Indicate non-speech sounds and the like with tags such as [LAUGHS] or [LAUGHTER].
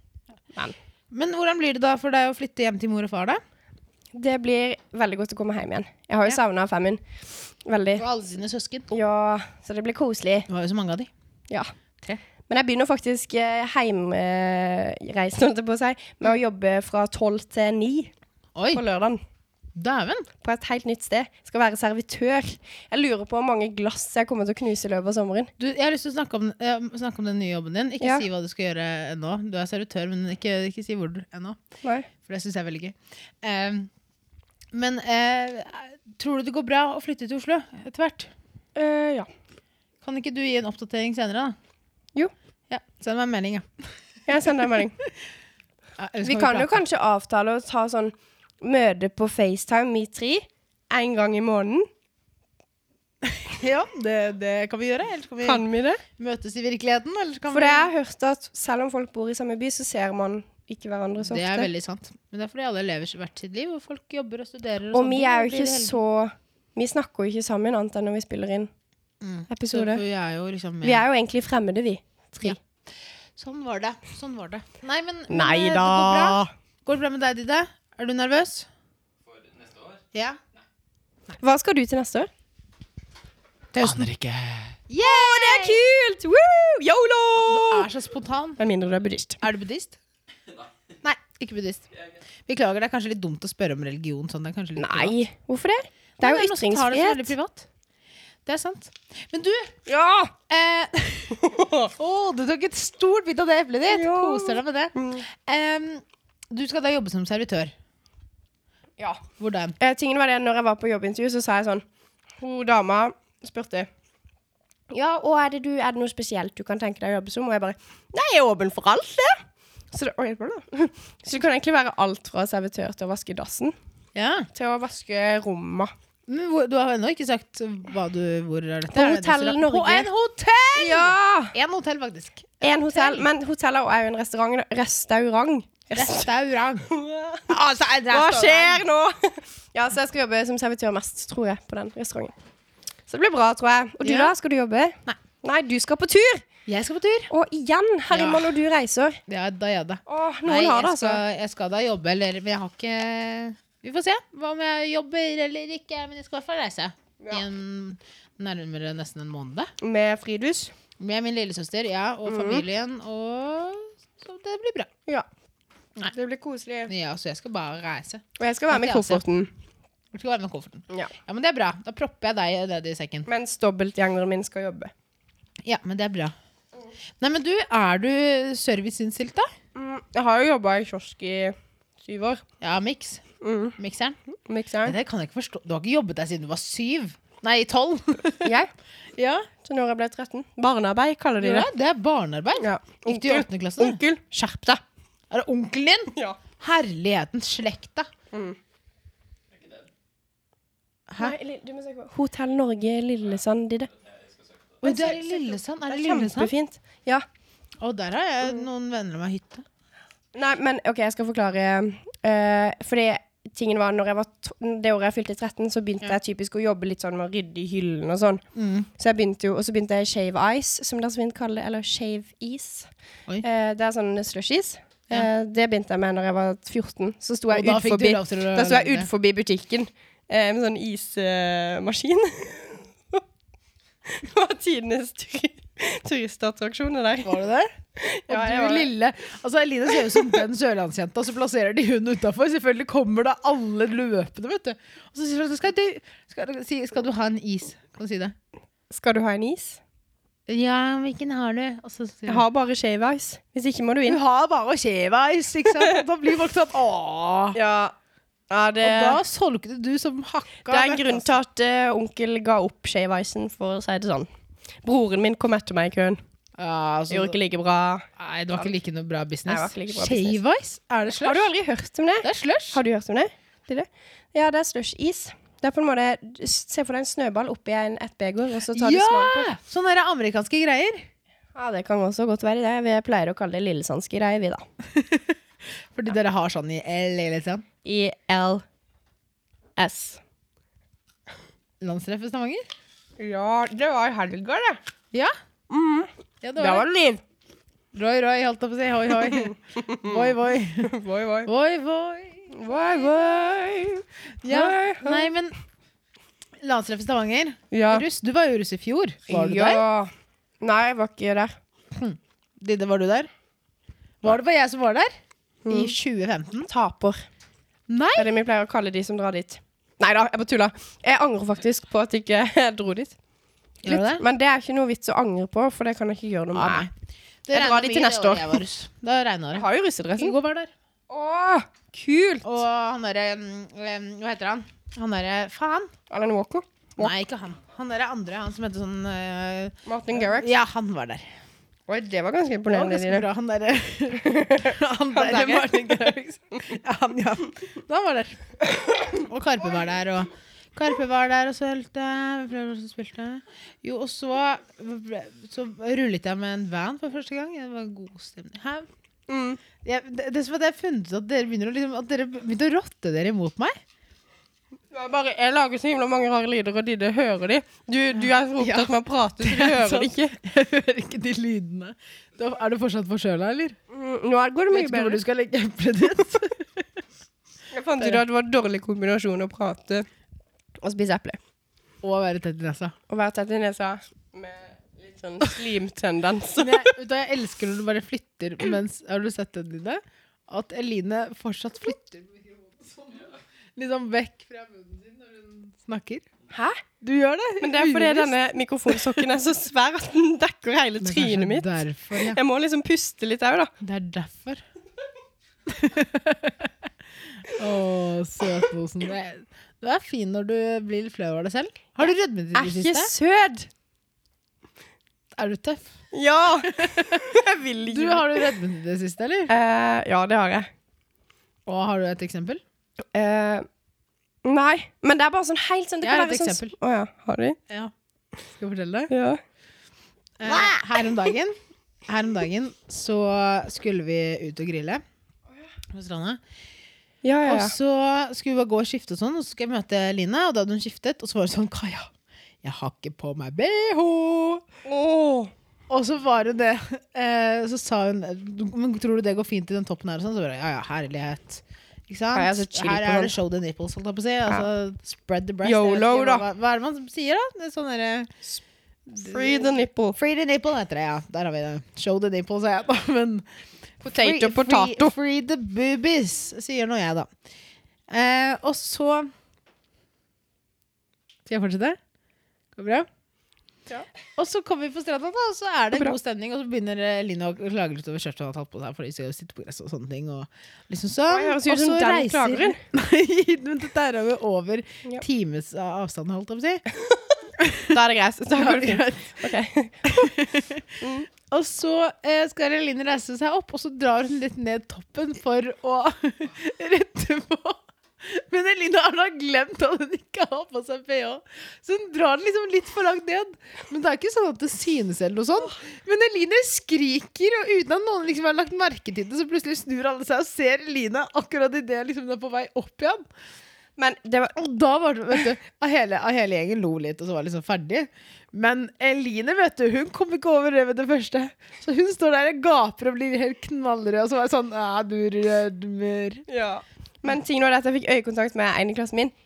Men hvordan blir det da for deg å flytte hjem til mor og far, da? Det blir veldig godt å komme hjem igjen. Jeg har jo Ja. savna Femund. Veldig. Og alle sine søsken. Ja, så det blir koselig. Du har jo så mange av de. Ja. Tre. Men jeg begynner faktisk heimreisen, holdt jeg på å si, med å jobbe fra tolv til ni Oi, på lørdagen. dæven! På et helt nytt sted. Skal være servitør. Jeg lurer på hvor mange glass jeg kommer til å knuse i løpet av sommeren. Du, jeg har lyst til å snakke om, eh, snakke om den nye jobben din. Ikke Ja. si hva du skal gjøre ennå. Du er servitør, men ikke, ikke si hvor du- ennå. Nei. For det syns jeg er veldig gøy. Ehm, men eh, tror du det går bra å flytte til Oslo etter hvert? Eh, ja. Kan ikke du gi en oppdatering senere, da? Jo. Ja, Send meg en melding, ja. Jeg sender deg en [LAUGHS] melding. Ja, eller så Vi kan kan jo prate. kanskje avtale å ta sånn møte på FaceTime, vi tre, en gang i måneden. Ja, det, det kan vi gjøre. Eller så kan vi Kan vi det? møtes i virkeligheten. Eller så kan For det vi... jeg har hørt at selv om folk bor i samme by, så ser man ikke hverandre så ofte. Det er veldig sant. Men det er fordi alle lever hvert sitt liv, og folk jobber og studerer. og sånn, vi da er jo blir ikke det hele- så Vi snakker jo ikke sammen annet enn når vi spiller inn Mm. Så episode. vi er jo liksom med. Vi er jo egentlig fremmede, vi. Tre. Ja. Sånn var det. Sånn var det. Nei, men, men Nei eh, det da! går bra. Går det bra med deg, Didde? Er du nervøs? For neste år? Ja. Hva skal du til neste år? Til høsten. Aner ikke. Det er kult! Woo! Yolo! Er så spontan. Med mindre du er buddhist. Er du buddhist? [LAUGHS] Nei, ikke buddhist. Beklager, det er kanskje litt dumt å spørre om religion sånn. Det er kanskje litt privat. Nei, hvorfor det? Det er jo Nei, men noen som tar det så veldig ytringsfrihet. privat. Det er sant. Men du Ja! eh, [LAUGHS] Å, du tok et stort bit av det eplet ditt! Ja. Mm. Koser deg med det. Em, du skal da jobbe som servitør. ja. Hvordan? Eh, tingen var det, når jeg var på jobbintervju, så sa jeg sånn Hun dama spurte Ja, og er det, du, er det noe spesielt du kan tenke deg å jobbe som? Og jeg bare Nei, jeg er åpen for alt, det. Så det, oi, hva da? [LAUGHS] så det kan egentlig være alt fra servitør til å vaske dassen Ja. til å vaske romma. Men hvor, du har ennå ikke sagt hva du, hvor er dette På Er det Hotell restaurant? Norge. På en hotell! Ja! En hotell, faktisk. En hotell. Men hoteller er jo en restaurant. da. Restaurant. [LAUGHS] Restaurant. Hva skjer nå? [LAUGHS] ja, så jeg skal jobbe som servitør mest, tror jeg, på den restauranten. Så det blir bra, tror jeg. Og du Ja. da? Skal du jobbe? Nei. Nei, du skal på tur! Jeg skal på tur. Og igjen, Herman, når du reiser. Ja, da, ja, da. Åh, noen Nei, har det, jeg altså. skal, jeg skal da jobbe, eller men jeg har ikke Vi får se hva om jeg jobber eller ikke, men jeg skal i hvert fall reise. I en, nærmere nesten en måned. Med fridus. Med min lillesøster, ja, og Mm. familien, og så det blir bra. Ja. Nei. Det blir koselig. Ja, så jeg skal bare reise. Og jeg skal være med i Ok, altså. kofferten. Jeg skal være med kofferten. Ja. Ja, men det er bra. Da propper jeg deg ned i sekken. Mens dobbeltgjengeren min skal jobbe. Ja, men det er bra. Nei, men du, er du serviceinnstilt, da? Mm, jeg har jo jobba i kiosk i syv år. Ja, miks. Mm. Mikseren. Mikseren. Det kan jeg ikke forstå. Du har ikke jobbet der siden du var syv? Nei, [LAUGHS] tolv. Jeg. ja. Så når jeg ble 13. Barnearbeid kaller de ja, det. det er barnearbeid. Ja. Gikk du i åttende klasse, da? Onkel, skjerp deg! Er det onkelen din? Ja. Herligheten, slekta. Hæ? Nei, li- du må søke på Hotell Norge Lillesand, Didde. Oi, det er i Lillesand. Er det Lillesand? Kjempefint. Mm. Ja. Å, der har jeg noen venner med hytte. Nei, men OK, jeg skal forklare. eh, fordi tingen var når jeg var to det året jeg fylte 13, så begynte jeg typisk å jobbe litt sånn med å rydde i hyllen og sånn. Mm. Så jeg begynte jo, Og så begynte jeg i Shave Ice, som det er så fint å kalle det. Eller Shave Is. Oi. Eh, det er sånn slushies. Eh, det begynte jeg med når jeg var 14. Så sto jeg Og da fikk du utforbi lov til å Da sto jeg lage det. ut forbi butikken eh, med sånn ismaskin. [LAUGHS] det var tidenes tur turistattraksjon, det der. Var det der? Og [LAUGHS] Ja, jeg du var det. lille Altså, Eline ser ut som den sørlandsjenta, og så plasserer de hun utafor. Selvfølgelig kommer da alle løpende, vet du. Og så sier hun skal du, skal, du- si, skal du ha en is? Kan du si det? Skal du ha en is? Ja, hvilken har du? Og så sier Jeg hun har bare shave ice. Hvis ikke må du inn. Hun har bare skjeveis, ikke sant? Og da blir folk sånn åh. Ja, ja det, Og da solgte du som hakka. det er en møkk, grunn til altså. at eh, onkel ga opp shave icen, for å si det sånn. Broren min kom etter meg i køen. ja, Det altså, gjorde ikke like bra. Nei, det var ikke like noe bra Nei, det business. var ikke like bra business. Skjeveis? Er det slush? Har du aldri hørt om det? Det er slush. Har du hørt om det? Lille? Ja, det er slush-is. Det er på en måte, Se for deg en snøball oppi en, et beger, og så tar du smak på. ja! Sånne der amerikanske greier. Ja, det kan også godt være det. Vi pleier å kalle det lillesandske greier, vi, da. Fordi dere har sånn i LA, liksom. ILS. Landstreff i Stavanger? Ja, det var i helga, det. Ja. ja det var. det. liv. Roy, Roy, holdt jeg på å si. Hoi, [LAUGHS] hoi. Voi, voi. Voi, voi. Voi, voi. Voi, voi. Ja. Hoi, hoi. Nei, men Landstreff i Stavanger. Ja. Russ, du var jo russ i fjor. Var du der? Nei, jeg var ikke der. Didde, var du der? Var det bare jeg som var der? I 2015? Taper. Nei! Det er det vi pleier å kalle de som drar dit. Nei da, jeg bare tulla. Jeg angrer faktisk på at ikke jeg ikke [LAUGHS] dro dit. Gjør du det? Men det er ikke noe vits å angre på, for det kan jeg ikke gjøre noe med. Det Jeg regnet drar dit mye til det neste året år. jeg var russ. Da regna Jeg det. har jo russedressen. Ingo var der. Å, kult! Og han derre mm, Hva heter han? Han derre Faen! Alan Walker. Nei, ikke han. Han derre andre, han som heter sånn eh, Martin Garrix. Ja, han var der. Oi, det var ganske Det var imponerende. ganske Dine. bra, han derre [LAUGHS] Han derre derre. Martin Garrix. [LAUGHS] Ja, han, ja. Han var der. Og Karpe var der, og Karpe var der og sølte. spilte. Jo, og så, så rullet jeg med en van for første gang. Det var god stemning. Hæ? Mm. Jeg, det, det som er at jeg har funnet ut at dere begynner å, liksom, at dere begynte å rotte dere imot meg. [LAUGHS] Det var bare, jeg lager så himla mange rare lyder, og Didde hører de. Du, du er [LAUGHS] Ja. så opptatt med å prate, så du Det er hører sant. det ikke. Jeg hører ikke de lydene. Da, er du fortsatt forkjøla, eller? Mm, Nå går det Vet mye ikke hvor bedre. du skal legge eplet ditt. Jeg fant ut at det var en dårlig kombinasjon å prate og spise eple. [LAUGHS] Og være tett i nesa. Og være tett i nesa med litt sånn slimtendens. Men jeg, vet du, jeg elsker når du bare flytter mens Har du sett den dine? At Eline liksom fortsatt flytter mikrofonen sånn. Litt sånn vekk fra munnen sin når hun snakker. Hæ? Du gjør det? Men det er fordi ubevisst. denne mikrofonsokken er så svær at den dekker hele Men kanskje trynet mitt. Derfor, ja. Jeg må liksom puste litt òg, da. Det er [LAUGHS] derfor. Å, søtposen. Det er- Du er fin når du blir litt flau over deg selv. Har du rødmet i Er det ikke siste? søt! Er du tøff? Ja! [LAUGHS] Jeg vil Du, ikke. har du rødmet i det siste, eller? Eh, ja, det har jeg. Og har du et eksempel? Eh, nei. Men det er bare sånn helt sånn det Jeg har kan et være sånn- eksempel. Å ja. Har du? Ja. Skal jeg fortelle deg? Ja. Eh, her om dagen Her om dagen så skulle vi ut og grille på stranda. Ja, ja, Og ja. så skulle vi bare gå og skifte og sånn, og så skulle jeg møte Line, og da hadde hun skiftet, og så var det sånn Kaja, jeg har ikke på meg BH. Åh. Og så var det det. Eh, så sa hun Men tror du det går fint i den toppen her? Og sånn, så bare ja ja, herlighet. Ikke sant? Ja, jeg er så chill her på er den. det show the nipples, holdt jeg på å si. Altså, spread the breast. YOLO, Jeg vet ikke da. Hva, hva er det man sier, da? Det er sånn derre Free the nipple. Free the nipple heter det, ja. Der har vi det. Show the nipple, sa jeg da. [LAUGHS] Men Potato, free, potato. Free, free the boobies, sier nå jeg, da. Eh, og så Skal jeg fortsette? Går det bra? Ja. Og så kommer vi på stranda, da, og så er det Går bra. god stemning. Og så begynner eh, Line å klage litt over skjørtet hun har tatt på seg. For de skal jo sitte på gress og sånne ting. Og liksom sånn. Oi, høres ut som den klager hun. [LAUGHS] Nei, men dette er jo over Ja. times avstand, holdt jeg på å si. Da er det greit. Da går det Ja, fint. Ok. Og så eh, skal Eline reise seg opp, og så drar hun litt ned toppen for å [LAUGHS] rette på. Men Eline har da glemt at hun ikke har på seg ph, så hun drar den liksom litt for langt ned. Men det er ikke sånn at det synes eller noe sånt. Men Eline skriker, og uten at noen liksom har lagt merke til det, så plutselig snur alle seg og ser Eline akkurat idet liksom hun er på vei opp igjen. Men det var Og da var det, vet du, av hele, av hele gjengen lo litt, og så var det liksom ferdig. Men Eline, vet du, hun kom ikke over det med det første. Så hun står der og gaper og blir helt knallrød, og så var det sånn Æ, du rødmer. Ja. Men ting nå er at jeg fikk øyekontakt med en i klassen min